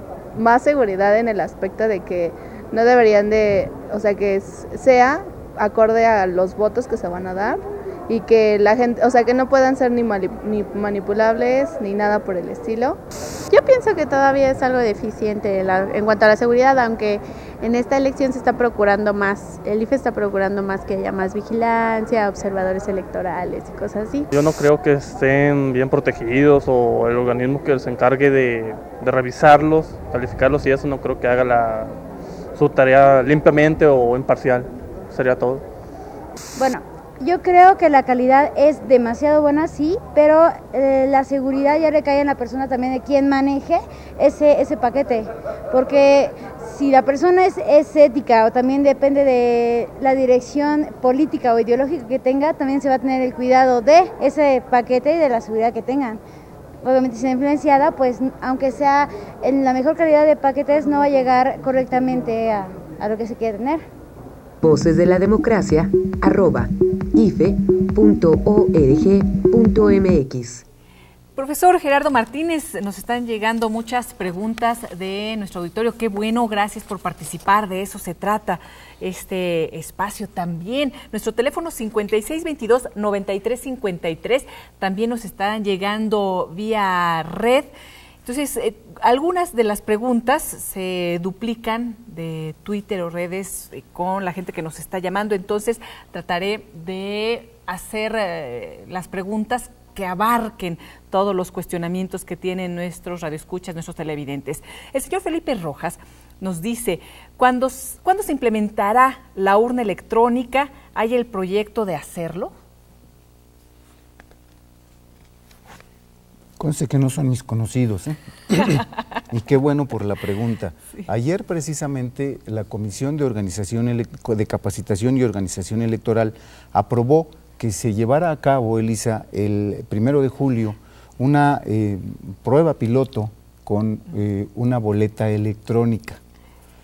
más seguridad en el aspecto de que no deberían de, o sea, que sea acorde a los votos que se van a dar y que la gente, o sea, que no puedan ser ni, ni manipulables ni nada por el estilo. Yo pienso que todavía es algo deficiente en cuanto a la seguridad, aunque en esta elección se está procurando más, el IFE está procurando más que haya más vigilancia, observadores electorales y cosas así. Yo no creo que estén bien protegidos o el organismo que se encargue de, de revisarlos, calificarlos y eso no creo que haga la, su tarea limpiamente o imparcial. Sería todo. Bueno, yo creo que la calidad es demasiado buena, sí, pero eh, la seguridad ya recae en la persona también de quien maneje ese, ese paquete. Porque si la persona es, es, ética o también depende de la dirección política o ideológica que tenga, también se va a tener el cuidado de ese paquete y de la seguridad que tengan. Obviamente, si está influenciada, pues aunque sea en la mejor calidad de paquetes, no va a llegar correctamente a, a lo que se quiere tener. Voces de la Democracia, arroba ife.org.mx. Profesor Gerardo Martínez, nos están llegando muchas preguntas de nuestro auditorio. Qué bueno, gracias por participar. De eso se trata este espacio también. Nuestro teléfono 5622-9353. También nos están llegando vía red. Entonces, eh, algunas de las preguntas se duplican de Twitter o redes eh, con la gente que nos está llamando, entonces trataré de hacer eh, las preguntas que abarquen todos los cuestionamientos que tienen nuestros radioescuchas, nuestros televidentes. El señor Felipe Rojas nos dice, ¿cuándo, ¿cuándo se implementará la urna electrónica? ¿Hay el proyecto de hacerlo? Conste que no son mis conocidos, ¿eh? y qué bueno por la pregunta. Ayer precisamente la Comisión de Organización de Capacitación y Organización Electoral aprobó que se llevara a cabo, Elisa, el primero de julio, una eh, prueba piloto con eh, una boleta electrónica.